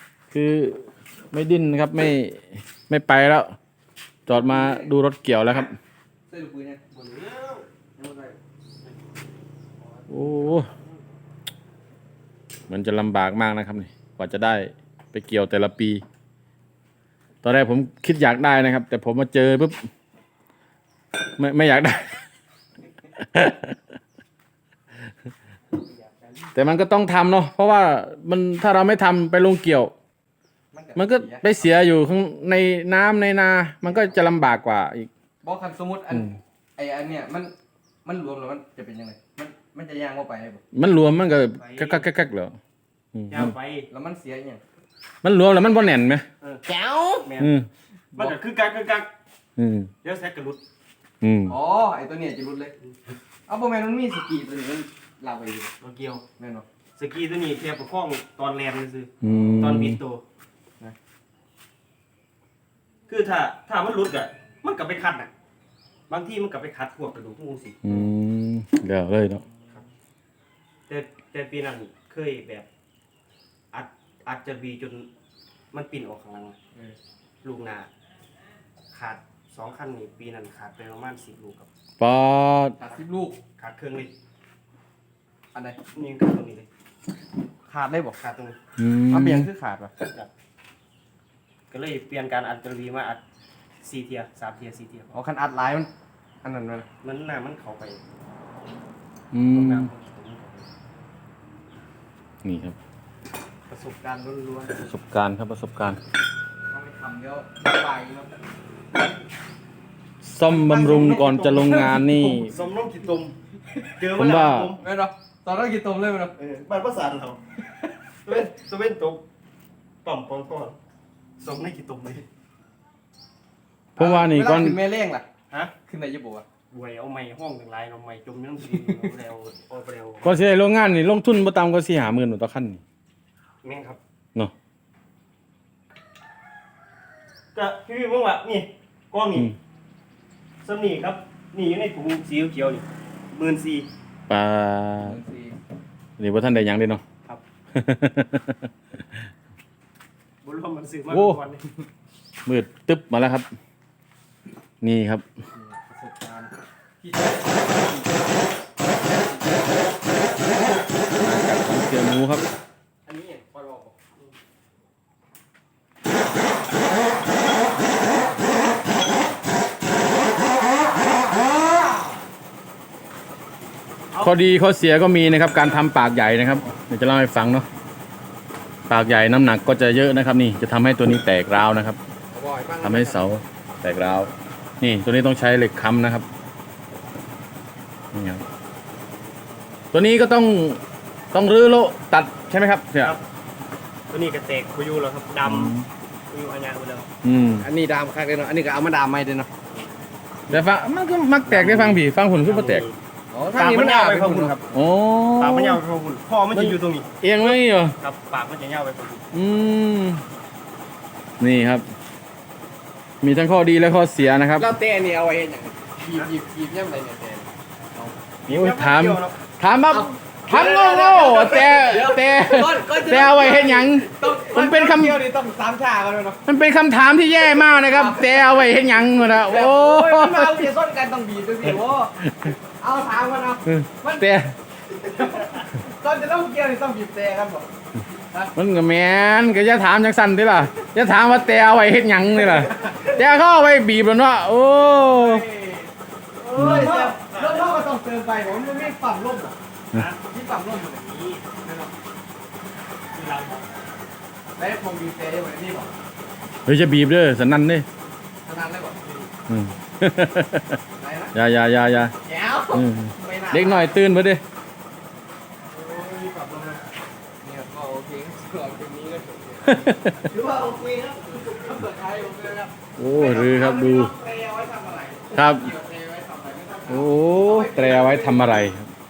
คือไม่ดิ้นนะครับไม่ ไม่ไปแล้ว จอดมาดูรถเกี่ยวแล้วครับ ใส่ลูกปืนเนี่ยหมดแล้ยังไม่ได้โอ้มันจะลำบากมากนะครับนี่กว่าจะได้ไปเกี่ยวแต่ละปี ตอนแรกผมคิดอยากได้นะครับ แต่ผมมาเจอปุ๊บไม่ไม่อยากได้ แต่มันก็ต้องทำเนาะเพราะว่ามันถ้าเราไม่ทำไปลงเกี่ยว มันก็ไปเสียอยู่ข้างในน้ำในนา มันก็จะลำบากกว่าอีก บอกคันสมมติอันอืม ไออันเนี้ยมันมันรวมแล้วมันจะเป็นยังไงมันมันจะย่างเข้าไปได้ปะมันรวมมันก็กักกักกักกักเหรออืมยาวไปแล้วมันเสียอหย่างมันรวมแล้วมันบ่แน่นไหมเออแก้วแมนอืมมันก็คือกักคือกักอืมเดี๋ยวแซกกระลุดอืมอ๋อไอตัวเนี้ยจะรุดเลยเอาโปรแมนมันมีสกีตัวนี้มันลากไปอยู่ตัวเกี่ยวแม่นบ่สกีตัวนี้แค่ประคองตอนแลนซื้ออืมตอนบิดตัวนะ คือคือถ้าถ้ามันหลุดอะมันกลับไปคัดอะบางที่มันกลับไปคัดพวกกระดูกงูสิอืมเดี๋ยวเลยเนาะแต่แต่ปีนั้นเคยแบบ อัดอัดจะบีจนมันปิ่นออกข้างหลังอะเออลูกหนาขาดสองขั้นนี่ปีนั้นขาดไปประมาณสิบลูกครับปอดตัดสิบลูก ขาดเครื่องเลยอันไหนนี่กับตรงนี้เลยขาดได้บอกขาดตรงนี้อืมเอาเปลี่ยนคือขาดป่ะครับ ก็เลยเปลี่ยนการอัดจะบีมาอัดสี่เทียสามเทียสี่เทียอ๋อคันอัดไลน์มันอันนั้นมันมันหน้ามันเข้าไปอืตรงมน้ำตรงนี้เข้าไปนี่ครับ ประสบการณ์ล้วนประสบการณ์ครับประสบการณ์ ๆถ้าไม่ทำเดี๋ยวไปเนาะซ่อมบำรุงก่อนจะลงงานนี่ สมน้องกิตมเจอผมว่าผมไม่หรอกตอนนั้นกินต้มเลยมั้ยเนาะเออบ้านภาษาเราตะเว้นตะเว้นตกต่อมปองก่อน สมในกิตมเลยผมว่านี่ก่อน เวลขึ้นแม่เร่งล่ะ ฮะขึ้นไหนจะบอกว่าบวยเอาไม้ห้องถึงไรเอาไม้จมน้ำดินเอาแล้วเอาไปแล้วก่อนสิได้ลงงานนี่ลงทุนบ่ต่ำกว่า4 5หมื่นต่อคันนี่แม่งครับเนาะก็พี่พี่มึงว่านี่กล้องอืนี่มสำนีครับ นี่อยู่ในถุงสีเขียวๆนี่หมื่นสี่ ปลาสี่นี่บ่ทันได้หยังเด้เนาะ ครับบุ รุษมันซื้อมาโอ้ก่อนเลยมืดตึ๊บมาแล้วครับ นี่ครับประสบการณ์ที่เสียหมูครับ อันนี้ปล่อยบอกบอกข้อดีข้อเสียก็มีนะครับ การทำปากใหญ่นะครับ เดี๋ยวจะเล่าให้ฟังเนาะ ปากใหญ่น้ำหนักก็จะเยอะนะครับนี่จะทำให้ตัวนี้แตกร้าวนะครับบ่อยบ้างทำให้เสาแตกร้าวนี่ตัวนี้ต้องใช้เหล็กค้ำนะครับนี่ครับตัวนี้ก็ต้องต้องรื้อโละตัดใช่ไหมครับเสี่ยครับตัวนี้กระเตกคุยูแล้วครับดอืมำคุยูอันยางไปแล้วอืมอันนี้ดามคักเลยเนาะอันนี้ก็เอามาดามไม่เลยเนาะแต่ฟังมันก็มักแตกได้ฟังผีฟังผลขึ้นมาแตก อ๋อถ้ามีมันยาวไปพอคุณครับโอ้ปากมันยาวไปพอคุณพ่อมันจะอยู่ตรงนี้เอียงไว้เหรอครับปากมันจะยาวไปพอคุณอืมนี่ครับ มีทั้งข้อดีและข้อเสียนะครับแล้วเต้นี่เอาไว้เห็นอย่างหยิบหยิบหยิบย่ำอะไรเนี่ยเต้นี่ถามถามมาถามโง่โง่แต่แต่ก่อนก่อนจะแต่เอาไว้เห็นยังต้องมันเป็นคำเดียวนี่ต้องสามชากันเลยเนาะมันเป็นคำถามที่แย่มากนะครับ แต่เอาไว้เห็นยังนะโอ้โอ้ยมันมาเอาเสียส้นกันต้องบีบด้วยสิโอ้ เอาถามกันเอามันแต่ก่อนจะต้องเกี่ยวนี่ต้องบีบเต้กันบอกมันก็แมนก็จะถามจังสันดิล่ะจะถามว่าแต่เอาไว้เห็นยังนี่ล่ะแต่เขาเอาไว้บีบแล้วเนาะโอ้โอ้ยแต่รถเราก็ต้องเติมไปผมมันไม่ปั๊มลมอะมีปั๊มลมอยู่เนี่ยนี่ที่เราแล้วคงบีบเต้ไว้นี่บอกเฮ้ยจะบีบเด้อสันนั่นเด้ขนาดได้บอกอืมไหนนะอย่าอย่าอย่าอย่าแก้ว อืมไม่น่าเด็กหน่อยตื่นมาดิโอ้ยมีปั๊มลมนะเนี่ยก็โอเคสำหรับคืนนี้ก็จบถือว่าโอเคครับเปิดท้ายโอเคครับโอ้รือครับดูเตะเอาไว้ทำอะไรครับเกี่ยวเตะไว้ทำอะไรไม่ต้องโอ้แตรเอาไว้ทำอะไรครับ